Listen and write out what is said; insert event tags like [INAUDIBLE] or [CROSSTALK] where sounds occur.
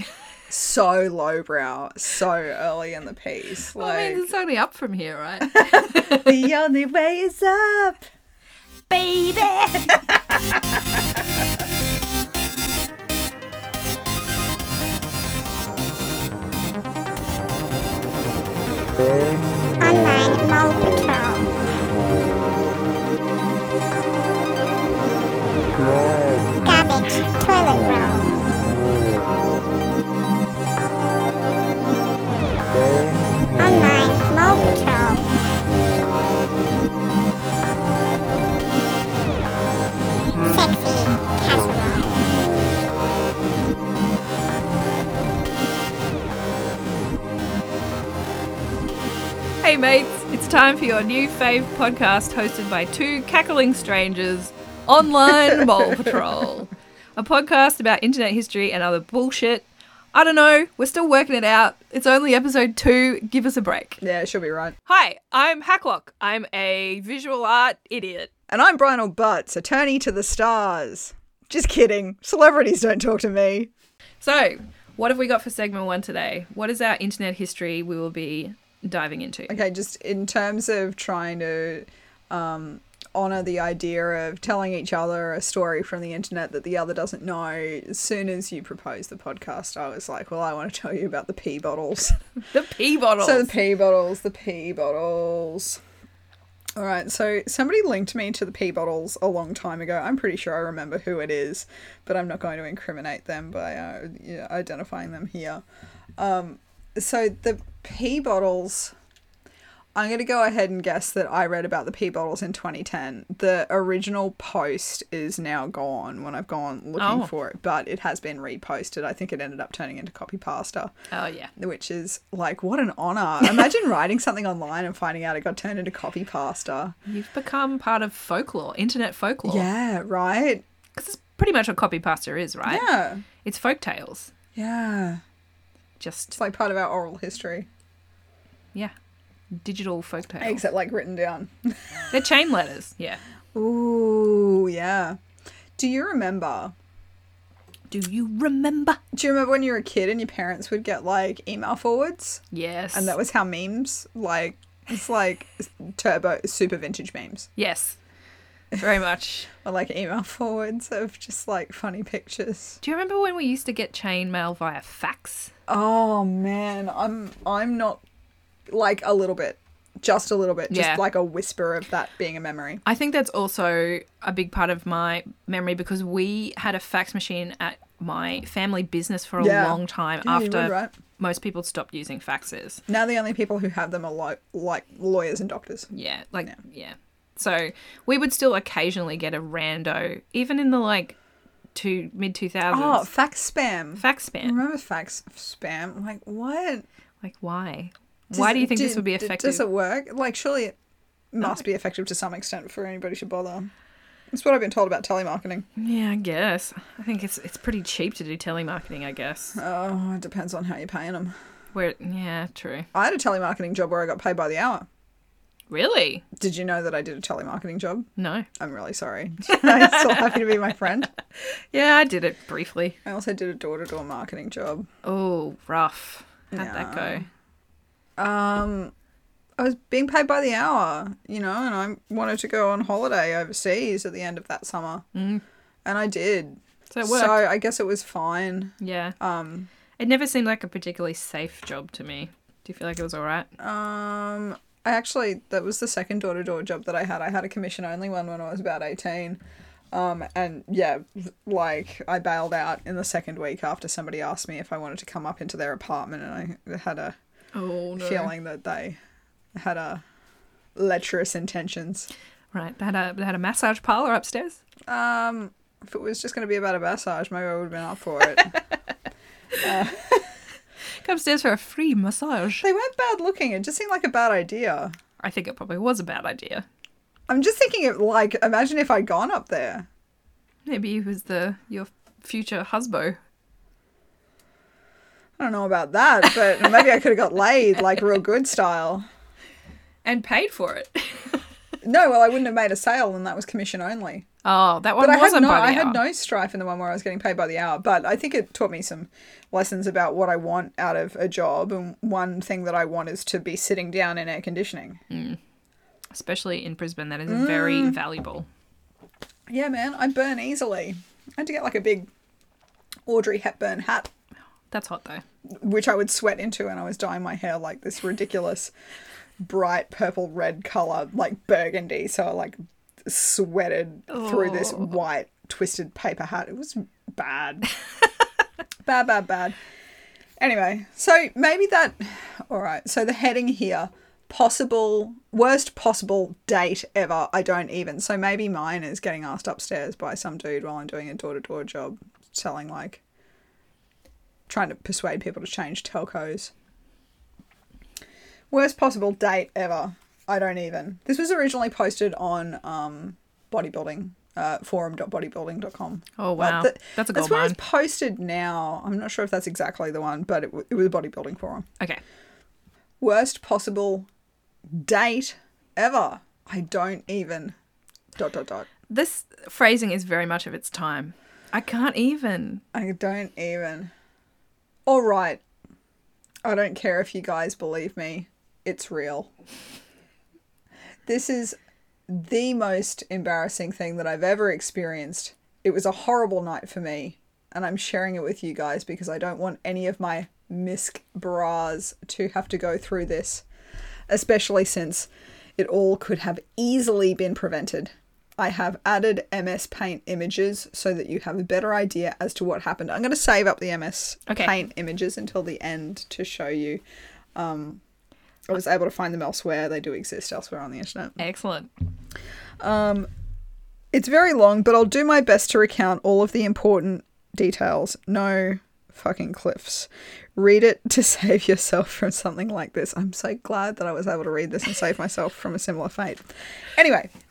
so lowbrow so early in the piece. Well, I Like mean, it's only up from [LAUGHS] here, right? the only way is up. Baby! Online Mole Patrol. Garbage toilet roll. Online Mole Patrol. Sexy casserole. hey, mates, it's time for your new fave podcast hosted by two cackling strangers [LAUGHS] Online Mole Patrol, a podcast about internet history and other bullshit. I don't know, we're still working it out. It's only episode two. Give us a break. Yeah, she'll be right. Hi, I'm Hacklock. I'm a visual art idiot. And I'm Brian O'Butts, attorney to the stars. Just kidding. Celebrities don't talk to me. So, what have we got for segment one today? What is our internet history we will be diving into? Okay, just in terms of trying to um, honor the idea of telling each other a story from the internet that the other doesn't know, as soon as you proposed the podcast, I was like, well, I want to tell you about the pee bottles. The pee bottles. So the pee bottles, the pee bottles. All right, so somebody linked me to the pee bottles a long time ago. I'm pretty sure I remember who it is, but I'm not going to incriminate them by uh, you know, identifying them here. Um, so the pee bottles. I'm going to go ahead and guess that I read about the pee bottles in 2010. The original post is now gone when I've gone looking Oh. for it, but it has been reposted. I think it ended up turning into copy pasta oh yeah. which is like what an honor. Imagine writing something online and finding out it got turned into copy pasta. You've become part of folklore, internet folklore. Yeah, right? Because it's pretty much what copy pasta is, right? Yeah. It's folk tales. Yeah. Just It's like part of our oral history. yeah. Digital folk tales. Except like written down. They're chain letters. Yeah. Ooh, yeah. Do you remember? Do you remember? Do you remember when you were a kid and your parents would get like email forwards? Yes. And that was how memes, like, it's like turbo, super vintage memes. Yes. Very much. Or like email [LAUGHS] forwards of just like funny pictures. Do you remember when we used to get chain mail via fax? Oh man, I'm I'm not like a little bit, just a little bit, just Yeah. like a whisper of that being a memory. I think that's also a big part of my memory because we had a fax machine at my family business for a Yeah. long time Yeah, you after were right. most people stopped using faxes. Now the only people who have them are lo- like lawyers and doctors. Yeah, like yeah. So we would still occasionally get a rando, even in the like two mid two Oh, thousands fax spam. fax spam. Remember fax spam? I'm Like what? Like why? Does why it- do you think this would be d- effective? Does it work? Like surely it must be effective to some extent for anybody to bother. That's what I've been told about telemarketing. yeah, I guess. I think it's it's pretty cheap to do telemarketing. I guess. Oh, it depends on how you're paying them. Where yeah, true. I had a telemarketing job where I got paid by the hour. Really? Did you know that I did a telemarketing job? No. I'm really sorry. [LAUGHS] I'm still happy to be my friend. Yeah, I did it briefly. I also did a door to door marketing job. Oh, rough. How'd that go? Um, I was being paid by the hour, you know, and I wanted to go on holiday overseas at the end of that summer. Mm. And I did. So it worked. So I guess it was fine. yeah. Um, It never seemed like a particularly safe job to me. Do you feel like it was all right? um, I actually, that was the second door to door job that I had. I had a commission only one when I was about 18. Um, and yeah, like I bailed out in the second week after somebody asked me if I wanted to come up into their apartment and I had a Oh, no. feeling that they had a lecherous intentions. Right. They had a, they had a massage parlor upstairs. Um, if it was just going to be about a massage, maybe I would have been up for it. Come upstairs for a free massage. they weren't bad looking. It just seemed like a bad idea. I think it probably was a bad idea. I'm just thinking of like, imagine if I'd gone up there. Maybe he was the your future husband. I don't know about that, but maybe I could have got laid like real good style. And paid for it. No, well, I wouldn't have made a sale, and that was commission only. Oh, that one But I had wasn't no, by I the hour. had no strife in the one where I was getting paid by the hour. But I think it taught me some lessons about what I want out of a job. And one thing that I want is to be sitting down in air conditioning. Mm. Especially in Brisbane, that is very Mm. valuable. Yeah, man, I burn easily. I had to get like a big Audrey Hepburn hat, That's hot though. which I would sweat into, and I was dyeing my hair like this ridiculous bright purple red color, like burgundy. So I like sweated through this Oh. white twisted paper hat. It was bad. bad, bad, bad. Anyway, so maybe that. All right, so the heading here possible worst possible date ever. I don't even. So maybe mine is getting asked upstairs by some dude while I'm doing a door to door job selling like trying to persuade people to change telcos. Worst possible date ever. I don't even. This was originally posted on um, bodybuilding, uh, forum.bodybuilding.com. Oh But wow, the- that's a that's gold where mine. it's posted now. I'm not sure if that's exactly the one, but it, w- it was a bodybuilding forum. Okay, Worst possible date ever. I don't even. Dot dot dot. this phrasing is very much of its time. I can't even. I don't even. All right. I don't care if you guys believe me. It's real. This is the most embarrassing thing that I've ever experienced. It was a horrible night for me, and I'm sharing it with you guys because I don't want any of my misc bras to have to go through this, especially since it all could have easily been prevented. I have added MS Paint images so that you have a better idea as to what happened. I'm going to save up the MS Okay. Paint images until the end to show you. Um, I was able to find them elsewhere. They do exist elsewhere on the internet. Excellent. It's very long, but I'll do my best to recount all of the important details. No fucking cliffs. Read it to [LAUGHS] save yourself from something like this. I'm so glad that I was able to read this and save myself from a similar fate. Anyway,